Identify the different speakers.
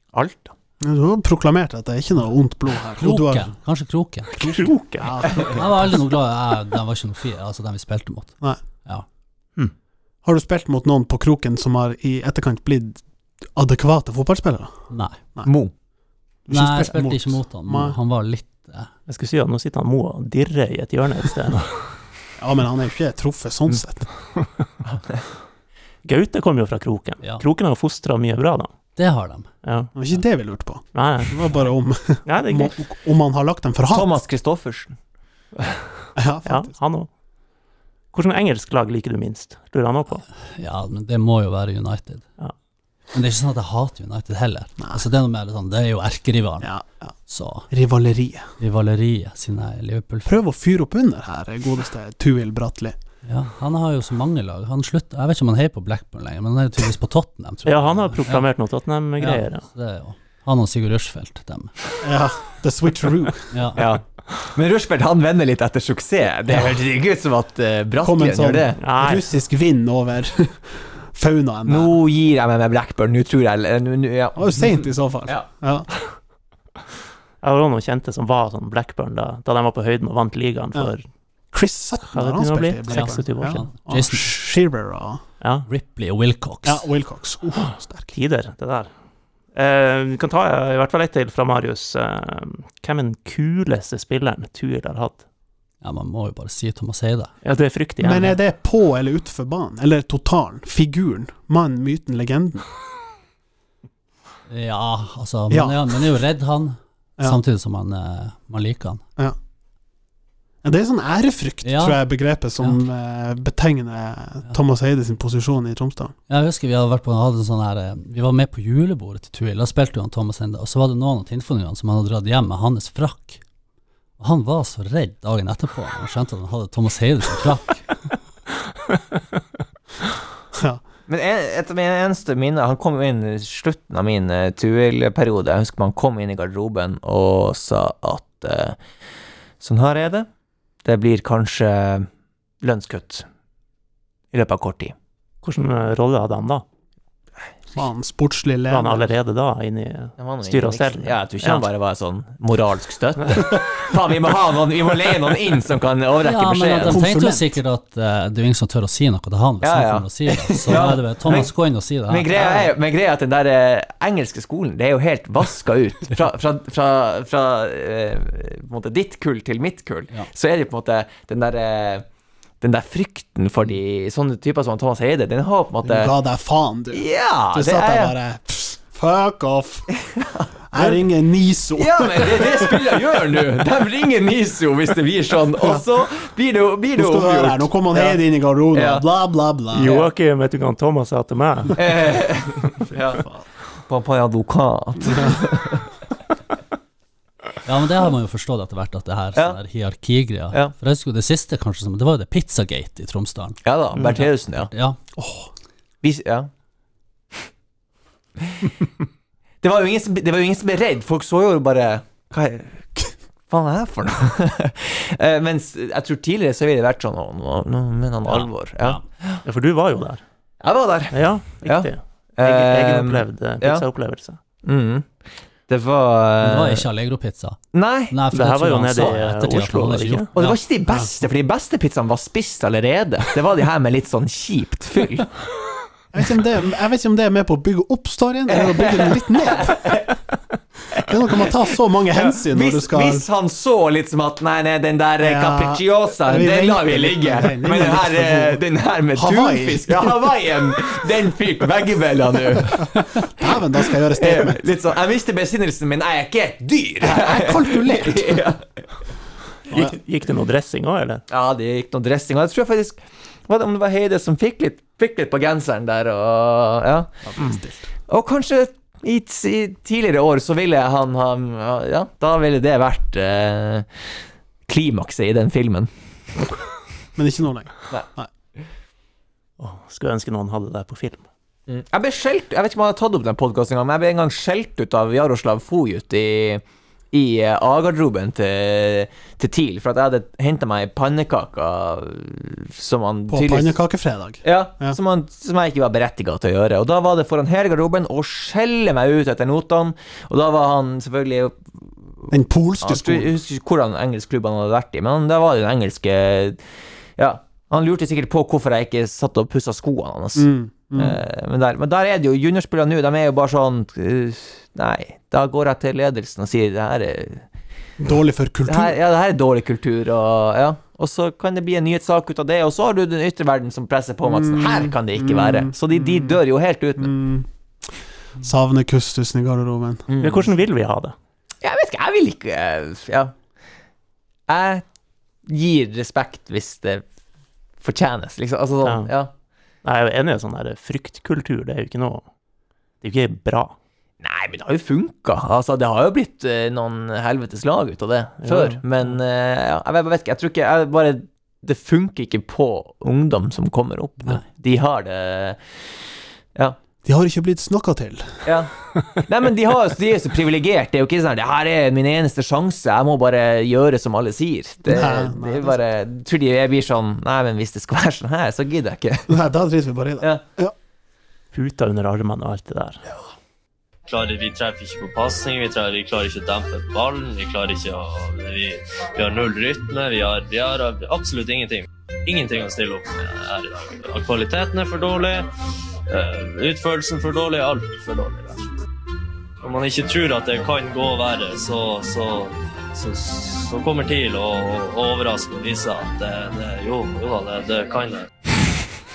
Speaker 1: Alta.
Speaker 2: Ja, Du har proklamert at det er ikke noe ondt blod her. Og du har-
Speaker 3: Kroken. Kanskje Kroken.
Speaker 1: Kroken?
Speaker 2: Ja, kroken.
Speaker 3: Jeg var aldri noe glad jeg, Den var ikke noe fire, altså den vi spilte mot.
Speaker 2: Nei.
Speaker 3: Ja.
Speaker 2: Har du spilt mot noen på kroken som har i etterkant blitt adekvate fotballspillere?
Speaker 3: Nei.
Speaker 4: Mo.
Speaker 2: Du
Speaker 3: Nei,
Speaker 2: har
Speaker 3: jeg
Speaker 2: spilt
Speaker 3: spilte
Speaker 2: mot-
Speaker 3: ikke mot han.
Speaker 2: Nei.
Speaker 3: Han var litt eh,
Speaker 1: Jeg skulle si at nå sitter han Mo og dirrer i et hjørne et sted.
Speaker 2: Ja, men han er jo ikke truffet
Speaker 3: Mm.
Speaker 2: sånn sett.
Speaker 1: Gaute kom jo fra Kroken.
Speaker 3: Ja.
Speaker 1: Kroken har fostra mye bra, da.
Speaker 3: Det har de.
Speaker 1: Ja.
Speaker 2: Det var ikke det vi lurte på.
Speaker 1: Nei, nei.
Speaker 2: Det var bare om,
Speaker 1: nei, det er
Speaker 2: om,
Speaker 1: greit.
Speaker 2: om han har lagt dem for hat.
Speaker 4: Thomas Christoffersen.
Speaker 2: Ja,
Speaker 1: Ja,
Speaker 2: faktisk.
Speaker 1: han òg. Hvilket engelsk lag liker du minst? Lurer han òg på.
Speaker 3: Ja, men det må jo være United.
Speaker 1: Ja.
Speaker 3: Men det er ikke sånn at jeg hater United heller. Altså Det er noe mer sånn, det er jo erkerivalen.
Speaker 2: Ja, ja.
Speaker 3: Så
Speaker 2: Rivaleriet.
Speaker 3: rivaleriet siden jeg er Liverpool.
Speaker 2: Prøv å fyre opp under her, godeste Tuil Bratli.
Speaker 3: Ja, han har jo så mange lag. Han slutt, jeg vet ikke om han heier på Blackburn lenger, men han er jo tydeligvis på Tottenham. tror jeg.
Speaker 1: Ja, han har proklamert noe Tottenham-greier.
Speaker 3: Ja,
Speaker 1: Ja.
Speaker 3: så det er jo. Han og Sigurd Rushfeldt, dem.
Speaker 2: Ja, The Switcheroo.
Speaker 3: Ja.
Speaker 4: Ja. Men Rushfeldt han vender litt etter suksess. Det hørtes ikke ut som at eh,
Speaker 2: Kom
Speaker 4: Brattgren
Speaker 2: en sånn
Speaker 4: gjør det.
Speaker 1: Nei,
Speaker 2: russisk vind over faunaen.
Speaker 4: Nå
Speaker 2: der.
Speaker 4: gir jeg meg med Blackburn, nå tror jeg eller, nå- nå- ja.
Speaker 2: Det var jo seint i så fall.
Speaker 4: Ja.
Speaker 2: Ja.
Speaker 1: jeg har også noen kjente som var sånn Blackburn da, da de var på høyden og vant ligaen
Speaker 2: Ja.
Speaker 1: for
Speaker 2: Chris Sutton
Speaker 1: Hva
Speaker 2: har
Speaker 1: vet
Speaker 2: han
Speaker 1: du nå
Speaker 2: spilt i
Speaker 1: blir? 26
Speaker 2: Blackburn.
Speaker 1: år
Speaker 2: Ja.
Speaker 1: siden.
Speaker 2: Og
Speaker 3: Jason-
Speaker 2: Shearer og
Speaker 1: Ja,
Speaker 3: Ripley og Wilcox.
Speaker 2: ja, Wilcox. Oh, sterk.
Speaker 1: tider, det der. Eh, vi kan ta eh, i hvert fall ett til fra Marius. Eh, hvem er den kuleste spilleren Tuil har hatt?
Speaker 3: Ja, man må jo bare si Thomas Heide.
Speaker 1: Ja, det er fryktelig
Speaker 2: Men
Speaker 1: gjerne.
Speaker 2: er det på eller utenfor banen? Eller totalen? Figuren? Mannen, myten, legenden?
Speaker 3: Ja, altså, man,
Speaker 2: Ja.
Speaker 3: Er, man er jo redd han,
Speaker 2: Ja.
Speaker 3: samtidig som man, eh, man liker han.
Speaker 2: Ja, Det er sånn ærefrykt,
Speaker 3: Ja.
Speaker 2: tror jeg er begrepet som eh, betegner Thomas Heide sin posisjon i Tromsdalen.
Speaker 3: Jeg husker vi hadde vært på hadde en sånn her eh, Vi var med på julebordet til Tuil, da spilte jo han Thomas Hende, og så var det noen av tinnfonningene som han hadde dratt hjem med hans frakk. Og han var så redd dagen etterpå, når han skjønte at han hadde Thomas Heide sin frakk.
Speaker 2: Ja.
Speaker 4: Men en, et av mine eneste minner Han kom jo inn i slutten av min uh, Tuil-periode. Jeg husker man kom inn i garderoben og sa at eh, sånn her er det. Det blir kanskje lønnskutt i løpet av kort tid.
Speaker 1: Hvilken eh, rolle hadde han da?
Speaker 2: Var han sportslig
Speaker 1: Var han
Speaker 2: leder?
Speaker 1: allerede da inne i
Speaker 4: Det var noe
Speaker 1: Styr og
Speaker 4: ikke-
Speaker 1: stell.
Speaker 4: Ja, jeg tror ikke
Speaker 1: Ja.
Speaker 4: han bare var sånn moralsk støtte. Faen, vi må ha noen Vi må leie noen inn som kan overrekke
Speaker 3: Ja, men
Speaker 4: beskjeden.
Speaker 3: de tenkte jo
Speaker 2: Konsulent.
Speaker 3: sikkert at eh, det er jo ingen som tør å si noe til han, hvis
Speaker 4: Ja,
Speaker 3: han
Speaker 4: ja.
Speaker 3: kommer og sier det. Så da
Speaker 4: Ja.
Speaker 3: er det bare Thomas, gå inn og si det
Speaker 4: Men
Speaker 3: her.
Speaker 4: greia er, men greia er at den der eh, engelske skolen, det er jo helt vaska ut. Fra, fra, fra, fra eh, på en måte ditt kull til mitt kull,
Speaker 3: Ja.
Speaker 4: så er det på en måte den der eh, den der frykten for de sånne typer som Thomas Heide, den har på en
Speaker 2: Du
Speaker 4: måte
Speaker 2: ga deg faen, du.
Speaker 4: Ja!
Speaker 2: Du
Speaker 4: Det
Speaker 2: satt der
Speaker 4: er,
Speaker 2: bare pss, Fuck off! Jeg ringer Niso.
Speaker 4: Ja, men det er det spillet gjør nå. De ringer Niso hvis det blir sånn, og så blir det, blir
Speaker 2: Nå
Speaker 4: det
Speaker 2: skal du være her, nå
Speaker 4: oppgjort.
Speaker 2: kommer han helt inn i garderoben,
Speaker 4: Ja.
Speaker 2: bla, bla, bla.
Speaker 1: Joakim, vet du hva han Thomas sa til meg?
Speaker 4: Eh, ja. Pappa er advokat.
Speaker 3: Ja, men det har man jo forstått etter hvert, at det
Speaker 4: Ja.
Speaker 3: her sånn her hierarkigreier.
Speaker 4: Ja.
Speaker 3: For jeg husker jo det siste, kanskje, som, det var jo det Pizzagate i Tromsdalen.
Speaker 4: Ja da, Bertheussen, ja.
Speaker 3: Ja,
Speaker 4: Vi- ja. Det var jo ingen som, det var jo ingen som ble redd. Folk så jo bare Hva er faen er det her for noe? Eh, Mens jeg tror tidligere så ville det vært sånn Nå, nå, nå mener han alvor. Ja.
Speaker 1: Ja, for du var jo der.
Speaker 4: Jeg var der.
Speaker 1: Ja, riktig. Egen, egenopplevd eh,
Speaker 4: ja.
Speaker 1: pizzaopplevelse.
Speaker 4: Eh, mm. Det var
Speaker 3: men det var
Speaker 4: eh,
Speaker 3: ikke Allegro-pizza.
Speaker 4: Nei.
Speaker 3: Nei, for
Speaker 1: Det
Speaker 3: jeg
Speaker 1: her
Speaker 3: tror
Speaker 1: var jo
Speaker 3: han
Speaker 1: nede
Speaker 3: sa
Speaker 1: i eh,
Speaker 3: ettertid at
Speaker 1: Oslo,
Speaker 3: han
Speaker 1: var
Speaker 3: hadde
Speaker 1: det
Speaker 3: ikke
Speaker 1: ikke?
Speaker 3: gjort-
Speaker 4: Og det
Speaker 3: Ja.
Speaker 4: var ikke de beste, for de beste pizzaene var spist allerede. Det var de her med litt sånn kjipt fyll.
Speaker 2: Jeg vet, ikke om det, jeg vet ikke om det er med på å bygge opp storyen, eller å bygge den litt ned. Det er noe man tar så mange hensyn når du
Speaker 4: Hvis,
Speaker 2: skal
Speaker 4: hvis han så litt som at Nei, nei, den der eh,
Speaker 2: Ja.
Speaker 4: capricciosa,
Speaker 2: Vi
Speaker 4: den lar vi
Speaker 2: venter litt
Speaker 4: ligge.
Speaker 2: på den. Den
Speaker 4: Men
Speaker 2: er
Speaker 4: den
Speaker 2: litt
Speaker 4: her,
Speaker 2: for
Speaker 4: eh,
Speaker 2: god.
Speaker 4: den her med
Speaker 2: Hawaii.
Speaker 4: tunfisk Ja, Hawaiien, den fikk begge bella nå.
Speaker 2: Dæven, da skal jeg gjøre
Speaker 4: Eh,
Speaker 2: statement.
Speaker 4: Litt sånn Jeg mister besinnelsen min, jeg er ikke et dyr.
Speaker 2: Jeg er kalkulert.
Speaker 4: Ja.
Speaker 1: Gikk, gikk det noe dressing òg, eller?
Speaker 4: Ja, det gikk noe dressing. Og jeg tror faktisk var det om det var Heide som fikk litt, fikk litt på genseren der, og ja. Og kanskje i, t- i tidligere år så ville han ha Ja, da ville det vært eh, klimakset i den filmen.
Speaker 2: Men ikke nå lenger.
Speaker 1: Åh, skulle ønske noen hadde det der på film.
Speaker 4: Mm. Jeg ble skjelt Jeg vet ikke om jeg har tatt opp den podkasten, men jeg ble en gang skjelt ut av Jaroslav Fojut i, i eh, A-garderoben til, til TIL, for at jeg hadde henta meg pannekaker eh, som han
Speaker 2: På pannekakefredag.
Speaker 4: ja,
Speaker 2: Ja.
Speaker 4: Som, han, som jeg ikke var berettiga til å gjøre. Og da var det foran hele garderoben å skjelle meg ut etter notene, og da var han selvfølgelig
Speaker 2: Den
Speaker 4: ja,
Speaker 2: polske
Speaker 4: Jeg
Speaker 2: skolen.
Speaker 4: husker ikke hvordan engelsk klubb han hadde vært i, men han- da var det den engelske Ja. Han lurte sikkert på hvorfor jeg ikke satt og pussa skoene hans.
Speaker 2: Mm, mm.
Speaker 4: Eh, Men, der, men der er det jo juniorspillere nå, de er jo bare sånn eh, Nei, da går jeg til ledelsen og sier det her er,
Speaker 2: Dårlig for
Speaker 4: det her,
Speaker 2: kultur.
Speaker 4: ja, det her er dårlig kultur, og ja. Og så kan det bli en nyhetssak ut av det, og så har du den ytre verden som presser på om at sånn her kan det ikke være. Så de, de dør jo helt ut. nå.
Speaker 2: Mm. Savner kustusen i garderoben.
Speaker 4: Mm.
Speaker 1: Men hvordan vil vi ha det?
Speaker 4: Jeg vet ikke, jeg vil ikke eh, Ja. Jeg gir respekt hvis det fortjenes, liksom. Altså sånn, ja.
Speaker 1: Nei, jeg er enig i sånn der fryktkultur, det er jo ikke noe Det er jo ikke bra.
Speaker 4: Nei, men det har jo funka. Altså, det har jo blitt eh, noen helvetes lag ut av det
Speaker 1: Ja.
Speaker 4: før. Men eh, ja, jeg vet- vet ikke, jeg tror ikke jeg bare Det funker ikke på ungdom som kommer opp. nå.
Speaker 3: Nei.
Speaker 4: De har det Ja.
Speaker 2: De har ikke blitt snakka til.
Speaker 4: Ja. Nei, men de, har, de er så privilegert. Det er jo ikke sånn Det her er min eneste sjanse, jeg må bare gjøre som alle sier. Det,
Speaker 2: Nei, nei, det
Speaker 4: det er
Speaker 2: er
Speaker 4: bare jeg Tror de jeg blir sånn Nei, men hvis det skal være sånn her, så gidder jeg ikke.
Speaker 2: Nei, da driter vi bare i det.
Speaker 4: Ja.
Speaker 1: Puta under armene og alt det der.
Speaker 5: klarer, vi treffer ikke på pasning, vi, klarer- vi klarer ikke å dempe ballen, vi klarer ikke å Vi, vi har null rytme, vi har, vi har absolutt ingenting. Ingenting å stille opp med her i dag. Kvaliteten er for dårlig, eh, utførelsen for dårlig, alt for dårlig. rett og slett. Når man ikke tror at det kan gå verre, så, så, så, så kommer TIL og, og overrasker og viser at det, det, jo, jo da, det, det kan det.